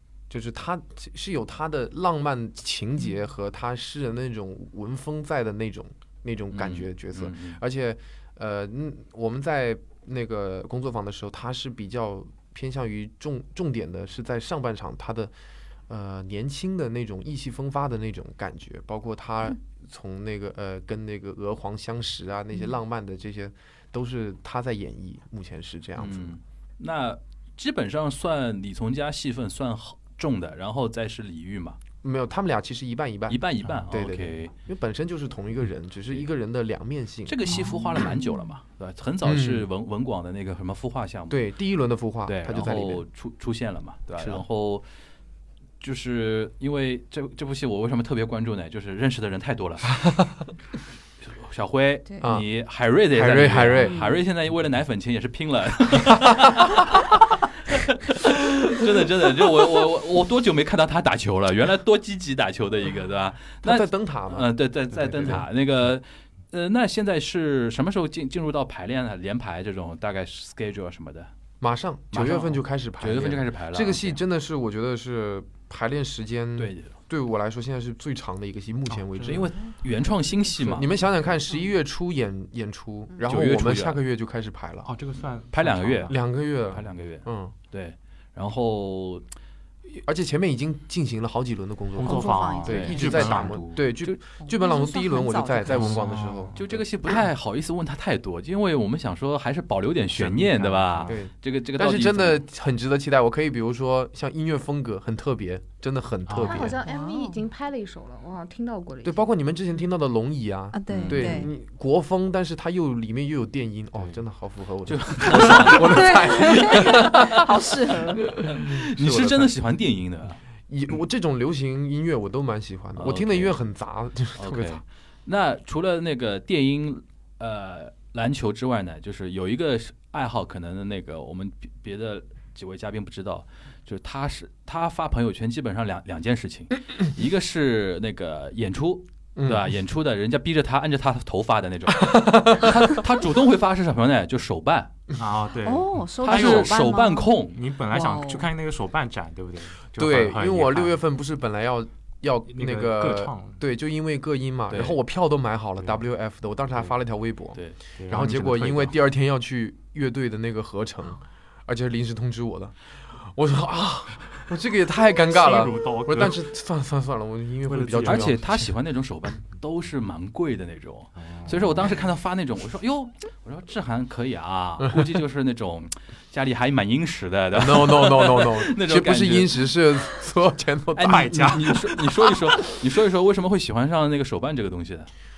就是他是有他的浪漫情节和他诗人的那种文风在的那种那种感觉角色。嗯嗯而且，呃，嗯，我们在那个工作坊的时候，他是比较偏向于重重点的是在上半场他的呃年轻的那种意气风发的那种感觉，包括他从那个呃跟那个娥皇相识啊那些浪漫的这些，都是他在演绎，目前是这样子的。嗯那基本上算李从嘉戏份算好重的，然后再是李煜嘛，没有，他们俩其实一半一半，一半一半。对对 OK，因为本身就是同一个人，只是一个人的两面性。这个戏孵化了蛮久了嘛，对吧？很早是文文广的那个什么孵化项目，对第一轮的孵化，对，啊他就在里面然后。出出现了嘛，对吧？是的然后就是因为这这部戏，我为什么特别关注呢？就是认识的人太多了。 小辉对，你海瑞的也在海瑞里面啊啊海瑞海瑞现在为了奶粉钱也是拼了。 真的，真的，就我我我我多久没看到他打球了？原来多积极打球的一个，对吧？他那在灯塔嘛，嗯，对，在在对对灯塔那个，呃，那现在是什么时候进进入到排练呢？联排这种大概 schedule 什么的，马上马上九月份就开始排九练，月份就开始排了。啊这个戏真的是我觉得是排练时间对，哦对我来说现在是最长的一个戏，目前为是止。因为原创新戏嘛嗯你，们想想看，十一月初演演出，然后九月我初们演下个月就开始排了，哦，这个算拍两个月算长两的个月排。两个月，嗯，对，然后而且前面已经进行了好几轮的工作工坊，啊作坊对，一直剧在本打朗磨读。对，剧剧本朗读第一轮我就在在文广的时候哦，就这个戏嗯不太好意思问他太多，因为我们想说还是保留点悬念，悬念对吧嗯？对，这啊个这个，但是真的，很值得期待。我可以比如说像音乐风格很特别，真的很特哦他啊好别。像哇哦 MV 啊已经拍了一首了，我好像听到过了一首。对，包括你们之前听到的龙椅啊，啊，对嗯对，你国风，但是它又里面又有电音，哦，对真的好符合我的就 我的菜。 好适合。你我是的真菜的喜欢电音的以我这种流行音乐我都蛮喜欢的，啊我听的 OK 音乐很杂， 就是特别？OK，杂。那除了那个电音，呃，篮球之外呢，就是有一个是爱好，可能那个我们别别的几位嘉宾不知道，就是他是他发朋友圈基本上两两件事情，一个是那个演出，嗯对吧？演出的人家逼着他按着他头发的那种，他他主动会发是什么呢？就手办，啊，对。哦，手他办是手手办办吗，控，你本来哇哦想去看那个手办展，对不对？就很对，很因为我遗憾六月份不是本来要要那那个个唱，对，就因为各音嘛，对然后我票都买好了对 WF 的，我当时还对发了一条微博，对，对然后你结只能果退因为掉第二天要去乐队的那个合成，而且是临时通知我的，我说啊， 我这个也太尴尬心了。如刀我割说，但是 算了算了算了，我音乐会比较重要。而且他喜欢那种手办都是蛮贵的那种。哦所以说我当时看他发那种，我说哟，我说志涵可以 啊，估计就是那种家里还蛮殷实的，对吧？ no no no no no， 那种其实不是感觉殷实，是所有钱都哎，打。你你你说你说一说，你说一说为什么会喜欢上那个手办这个东西的？